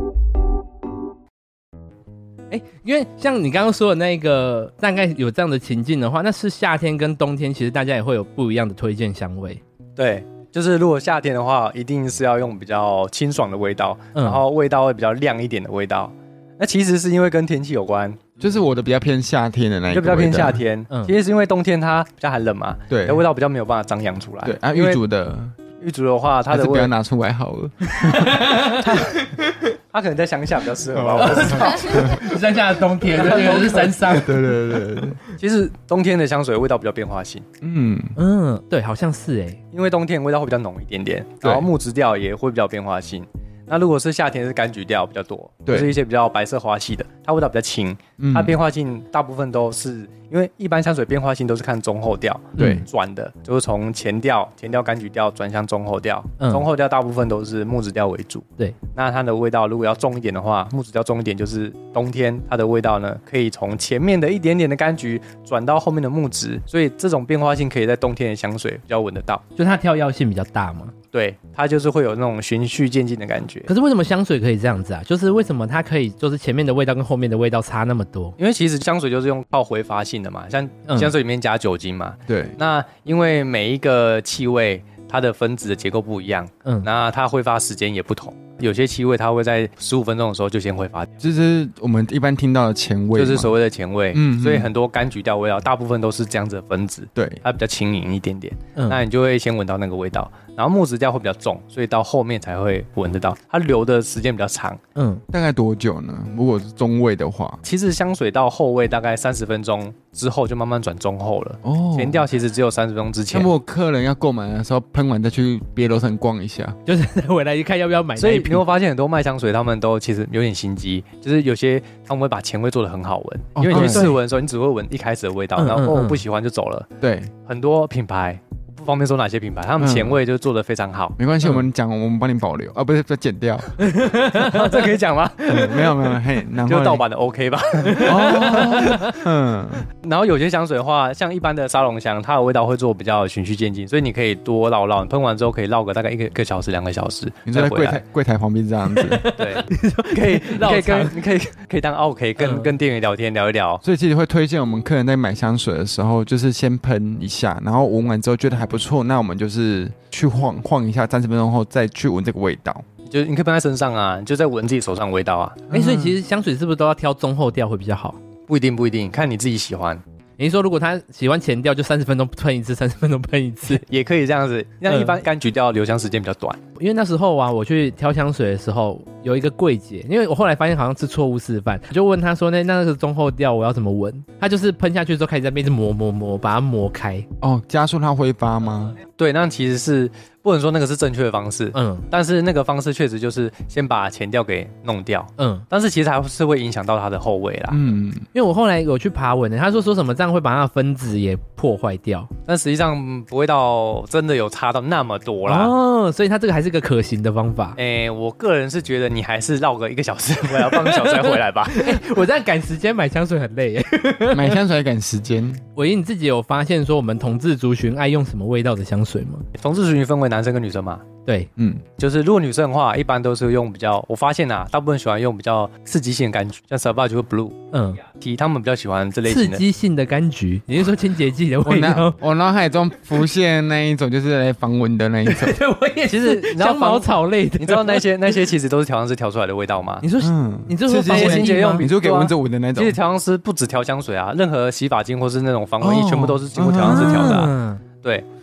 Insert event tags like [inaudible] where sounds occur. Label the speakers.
Speaker 1: 哎，因为像你刚刚说的那个，大概有这样的情境的话，那是夏天跟冬天，其实大家也会有不一样的推荐香味。
Speaker 2: 对，就是如果夏天的话，一定是要用比较清爽的味道，
Speaker 1: 嗯
Speaker 2: 然后味道会比较亮一点的味道。那其实是因为跟天气有关，
Speaker 3: 就是我的比较偏夏天的那一
Speaker 2: 嗯
Speaker 3: 个
Speaker 2: 就比较
Speaker 3: 味道，
Speaker 2: 偏夏天。
Speaker 1: 嗯
Speaker 2: 其实是因为冬天它比较寒冷嘛，
Speaker 3: 对
Speaker 2: 那味道比较没有办法张扬出来。
Speaker 3: 对啊，
Speaker 2: 因
Speaker 3: 玉
Speaker 2: 为
Speaker 3: 竹的
Speaker 2: 玉竹的话，它
Speaker 3: 还
Speaker 2: 的
Speaker 3: 是不
Speaker 2: 味
Speaker 3: 要拿出来好
Speaker 2: [laughs]
Speaker 3: 了。
Speaker 2: 它可能在乡下比较适合
Speaker 3: 哦
Speaker 2: 吧。我不知道
Speaker 1: 乡下的冬天，因为是山上。
Speaker 3: 对对对对，对
Speaker 2: 其实冬天的香水味道比较变化性，
Speaker 3: [laughs] 嗯，
Speaker 1: 嗯，对，好像是哎、
Speaker 2: 因为冬天味道会比较浓一点点，
Speaker 3: 对
Speaker 2: 然后木质调也会比较变化性。那如果是夏天是柑橘调比较多，就
Speaker 3: 对
Speaker 2: 是一些比较白色花系的，它味道比较轻，
Speaker 3: 嗯
Speaker 2: 它变化性大部分都是因为一般香水变化性都是看中后调
Speaker 3: 对
Speaker 2: 转的，就是从前调、前调柑橘调转向中后调，
Speaker 1: 嗯
Speaker 2: 中后调大部分都是木质调为主。
Speaker 1: 对，
Speaker 2: 那它的味道如果要重一点的话，木质调重一点就是冬天它的味道呢，可以从前面的一点点的柑橘转到后面的木质，所以这种变化性可以在冬天的香水比较闻得到。
Speaker 1: 就它跳药性比较大嘛。
Speaker 2: 对，它就是会有那种循序渐进的感觉。
Speaker 1: 可是为什么香水可以这样子啊？就是为什么它可以，就是前面的味道跟后面的味道差那么多？
Speaker 2: 因为其实香水就是用靠挥发性的嘛，像
Speaker 1: 嗯
Speaker 2: 香水里面加酒精嘛，
Speaker 3: 对
Speaker 2: 那因为每一个气味它的分子的结构不一样，
Speaker 1: 嗯，
Speaker 2: 那它挥发时间也不同。有些气味它会在十五分钟的时候就先挥发掉，
Speaker 3: 就是我们一般听到的前味
Speaker 2: 就
Speaker 3: 嘛，
Speaker 2: 是所谓的前味。
Speaker 3: 嗯嗯
Speaker 2: 所以很多柑橘调味道大部分都是这样子的分子，
Speaker 3: 对
Speaker 2: 它比较轻盈一点点，
Speaker 1: 嗯
Speaker 2: 那你就会先闻到那个味道。然后木质调会比较重，所以到后面才会闻得到，它留的时间比较长。
Speaker 1: 嗯，
Speaker 3: 大概多久呢？如果是中味的话，
Speaker 2: 其实香水到后味大概三十分钟之后就慢慢转中后了，
Speaker 3: 哦，
Speaker 2: 前调其实只有三十分钟之
Speaker 3: 那
Speaker 2: 前
Speaker 3: 如。果客人要购买的时候，喷完再去别楼层逛一下，
Speaker 1: 就是 [laughs] 再回来一看要不要买
Speaker 2: 所
Speaker 1: 那
Speaker 2: 以
Speaker 1: 一
Speaker 2: 你
Speaker 1: 瓶
Speaker 2: 会。发现很多卖香水，他们都其实有点心机，就是有些他们会把前味做的很好闻，
Speaker 3: 哦
Speaker 2: 因为你去
Speaker 3: 对
Speaker 2: 试闻的时候，你只会闻一开始的味道，
Speaker 1: 嗯
Speaker 2: 然后
Speaker 1: 嗯
Speaker 2: 哦
Speaker 1: 嗯
Speaker 2: 不喜欢就走了。
Speaker 3: 对，，
Speaker 2: 很多品牌不方便说哪些品牌，他们前味就做的非
Speaker 1: [laughs]
Speaker 2: 常好
Speaker 3: 没关系，
Speaker 1: 嗯
Speaker 3: 我们讲，我们帮你保留啊，不是，不是剪掉，
Speaker 2: 这可以
Speaker 1: [laughs]
Speaker 2: 讲吗？
Speaker 3: 嗯没有没有，嘿，然后
Speaker 2: [laughs] 就盗版的 OK 吧。
Speaker 3: 哦， [laughs] 嗯，
Speaker 2: 然后有些香水的话，像一般的沙龙香，它的味道会做比较循序渐进，所以你可以多绕绕，你喷完之后可以绕个大概一个一个小时、两个小时，
Speaker 3: 你说
Speaker 2: 再
Speaker 3: 在
Speaker 2: 回
Speaker 3: 柜
Speaker 2: 来
Speaker 3: 台柜台旁边这样子，
Speaker 2: 对， [laughs] 可以
Speaker 1: [laughs] 绕
Speaker 2: 可以
Speaker 1: 场
Speaker 2: 跟你可以可以当 OK，跟
Speaker 1: 嗯
Speaker 2: 跟店员聊天聊一聊。
Speaker 3: 所以其实会推荐我们客人在买香水的时候，就是先喷一下，然后闻完之后觉得还不错，那我们就是去晃晃一下，三十分钟后再去闻这个味道。
Speaker 2: 就是你可以喷在身上啊，你就在闻自己手上的味道啊，
Speaker 1: 哎、所以其实香水是不是都要挑中后调会比较好？
Speaker 2: 不一定不一定，看你自己
Speaker 1: [laughs]
Speaker 2: 喜欢，
Speaker 1: 你是说如果他喜欢前调，就三十分钟喷一次，三十分钟喷一次。 [laughs]
Speaker 2: 也可以这样子。那
Speaker 1: 嗯
Speaker 2: 一般柑橘调留香时间比较短，
Speaker 1: 因为那时候啊，我去挑香水的时候，有一个柜姐，因为我后来发现好像是错误示范，我就问她说：“那那个中后调我要怎么闻？”她就是喷下去之后开始在那边一直磨磨磨，把它磨开。
Speaker 3: 哦，加速它挥发吗？
Speaker 2: 对，那其实是不能说那个是正确的方式，
Speaker 1: 嗯
Speaker 2: 但是那个方式确实就是先把前调给弄掉，
Speaker 1: 嗯，
Speaker 2: 但是其实还是会影响到它的后味啦。
Speaker 3: 嗯，
Speaker 1: 因为我后来有去爬文的，欸她说说什么这样会把那的分子也破坏掉。
Speaker 2: 但实际上嗯不会到真的有差到那么多啦。
Speaker 1: 哦，所以它这个还是个可行的方 [laughs] 法。
Speaker 2: 哎、我个人是觉得你还是绕个一个小时回来，半个小时再回
Speaker 1: [laughs]
Speaker 2: 来吧。
Speaker 1: 我这样赶时间买香水很累耶。
Speaker 3: 买香水还赶时间，
Speaker 1: 伟英，你自己有发现说我们同志族群爱用什么味道的香水吗？
Speaker 2: 同志族群分为男生跟女生嘛，
Speaker 1: 对，
Speaker 3: 嗯，
Speaker 2: 就是如果女生的话，一般都是用比较，我发现啊，大部分喜欢用比较刺激性的柑橘，像 Savage 或 Blue
Speaker 1: 嗯，
Speaker 2: T，他们比较喜欢这类
Speaker 1: 刺
Speaker 2: 型的。
Speaker 1: 激性的柑 [laughs] 橘，你是说清洁剂的
Speaker 3: 我
Speaker 1: 味
Speaker 3: 脑
Speaker 1: 道？
Speaker 3: [laughs] 我脑海中浮现那一种就是来防蚊的那一种，
Speaker 1: 对， [laughs] 我也
Speaker 2: 其实
Speaker 1: 是
Speaker 2: 你知道
Speaker 1: 香茅
Speaker 2: 防
Speaker 1: 草类的。
Speaker 2: 你知道那些那些其实都是调香师调出来的味道吗？
Speaker 1: 你说
Speaker 3: [laughs] 嗯，
Speaker 1: 你这是
Speaker 3: 刺激
Speaker 2: 防蚊
Speaker 3: 性
Speaker 2: 液吗
Speaker 3: 你说给蚊子闻的那
Speaker 2: 其
Speaker 3: 种
Speaker 2: 实，调香师不止调香水啊，任何洗发精或是那种防蚊液，
Speaker 3: 哦
Speaker 2: 全部都是经过调香师调的、啊。
Speaker 1: 啊
Speaker 2: 对，